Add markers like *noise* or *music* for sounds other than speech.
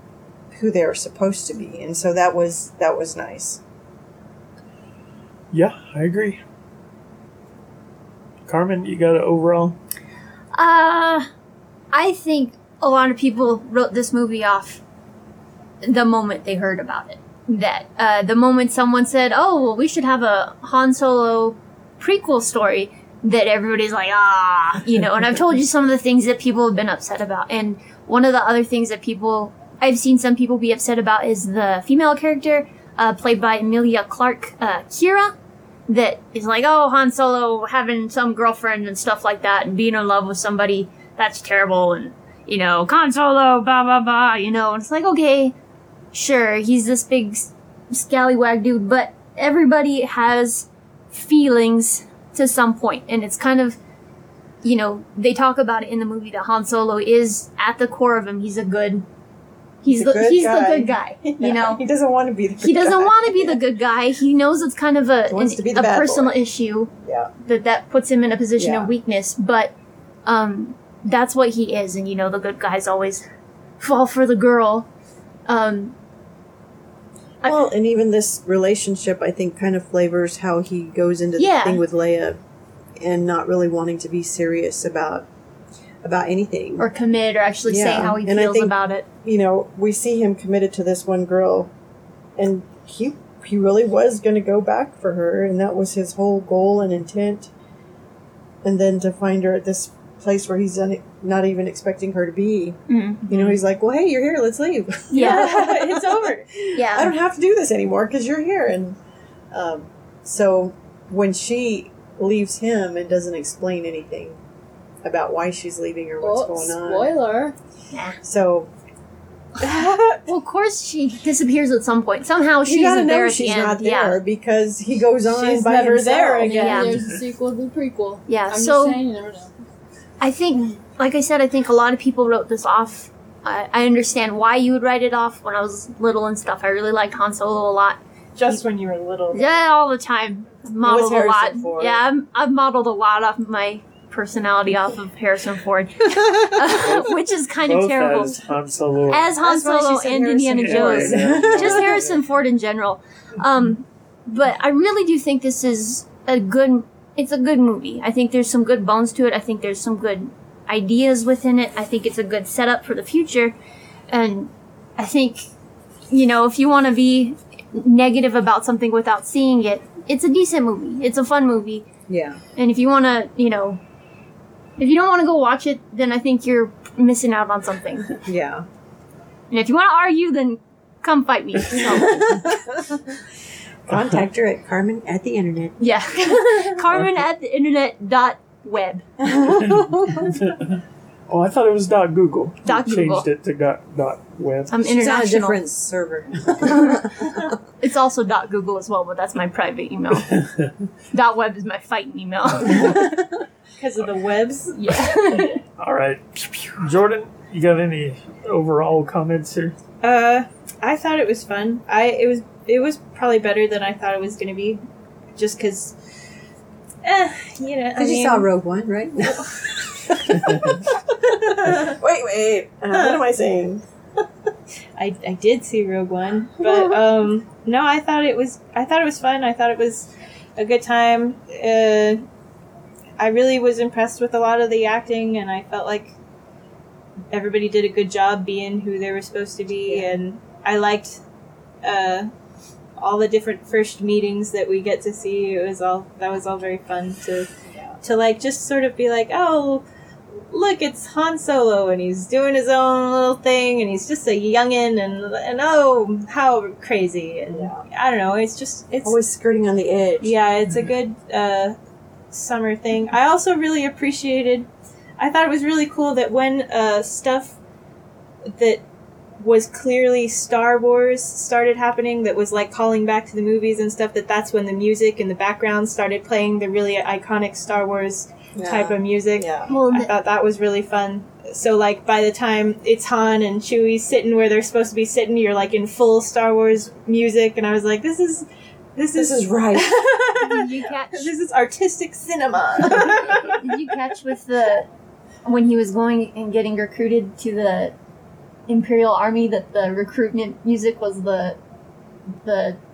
who they are supposed to be, and so that was that was nice. Yeah, I agree. Carmen, you got an overall? Uh, I think a lot of people wrote this movie off the moment they heard about it. That uh, the moment someone said, "Oh, well, we should have a Han Solo prequel story," that everybody's like, "Ah," you know. And I've told you some of the things that people have been upset about, and one of the other things that people I've seen some people be upset about is the female character uh, played by Emilia Clarke, uh, Qi'ra that is like, oh, Han Solo having some girlfriend and stuff like that and being in love with somebody, that's terrible. And, you know, Han Solo, blah, blah, blah, you know, and it's like, okay, sure, he's this big scallywag dude, but everybody has feelings to some point, And it's kind of, you know, they talk about it in the movie that Han Solo is, at the core of him, he's a good, he's, the, good he's guy. the good guy, *laughs* you Yeah, know? he doesn't want to be the. he doesn't guy. want to be the good guy. He knows it's kind of a an- to be the a personal boy. issue Yeah. that that puts him in a position Yeah. of weakness. But um, that's what he is, and you know the good guys always fall for the girl. Um, I- Well, and even this relationship, I think, kind of flavors how he goes into the thing with Leia, and not really wanting to be serious about about anything. or commit, or actually say Yeah, how he and feels think- about it. you know, we see him committed to this one girl, and he he really was going to go back for her, and that was his whole goal and intent. And then to find her at this place where he's un- not even expecting her to be, Mm. you know, he's like, "Well, hey, you're here. Let's leave. *laughs* Yeah, *laughs* it's over. yeah. I don't have to do this anymore because you're here." And um, so when she leaves him and doesn't explain anything about why she's leaving or what's Oh, going on, spoiler. so *laughs* well, of course she disappears at some point. Somehow she's you gotta there know at she's the end. not there Yeah, because he goes on She's by never himself. there again. Yeah. There's a sequel to the prequel. yeah. I'm so just saying, you never know. I think, like I said, I think a lot of people wrote this off. I, I understand why you would write it off when I was little and stuff. I really liked Han Solo a lot. Just when you were little. Yeah, all the time. Modeled a lot. Ford. Yeah, I'm, I've modeled a lot off my personality off of Harrison Ford, *laughs* which is kind of Both terrible. as Han Solo. As Han That's why she Solo and Harrison Indiana Jones. *laughs* Yeah, yeah. Just Harrison Ford in general. Um, but I really do think this is a good. It's a good movie. I think there's some good bones to it. I think there's some good ideas within it. I think it's a good setup for the future, and I think you know if you want to be negative about something without seeing it, it's a decent movie. It's a fun movie, Yeah. and if you want to, you know, if you don't want to go watch it, then I think you're missing out on something. *laughs* Yeah. And Yeah. if you want to argue, then come fight me. So, *laughs* Contact her at Carmen at the internet. yeah, *laughs* Carmen at the internet dot web. oh, I thought it was dot Google. Dot Google. Changed it to dot, dot web. I'm She's on a international. different server. It's also dot Google as well, but that's my private email. dot web is my fighting email. Because of the webs. yeah. *laughs* All right, Jordan, you got any overall comments here? Uh, I thought it was fun. I it was it was probably better than I thought it was going to be, just because. Eh, you know, I Because you saw Rogue One, right? *laughs* wait, wait. Uh, what am I saying? I, I did see Rogue One, but *laughs* um, no, I thought it was I thought it was fun. I thought it was a good time. Uh, I really was impressed with a lot of the acting, and I felt like everybody did a good job being who they were supposed to be, and I liked uh, all the different first meetings that we get to see. It was all that was all very fun to to like just sort of be like, oh, look, it's Han Solo, and he's doing his own little thing, and he's just a youngin, and and oh, how crazy, and I don't know, it's just it's Always skirting on the edge. yeah, it's a good uh, summer thing. I also really appreciated. I thought it was really cool that when uh, stuff that was clearly Star Wars started happening, that was like calling back to the movies and stuff. That that's when the music in the background started playing the really iconic Star Wars type of music. Yeah. Well, I the- thought that was really fun. So like by the time it's Han and Chewie sitting where they're supposed to be sitting, you're like in full Star Wars music, and I was like, this is this, This is is right. did *laughs* you catch? this is artistic cinema. Did *laughs* you catch with the when he was going and getting recruited to the Imperial Army that the recruitment music was the the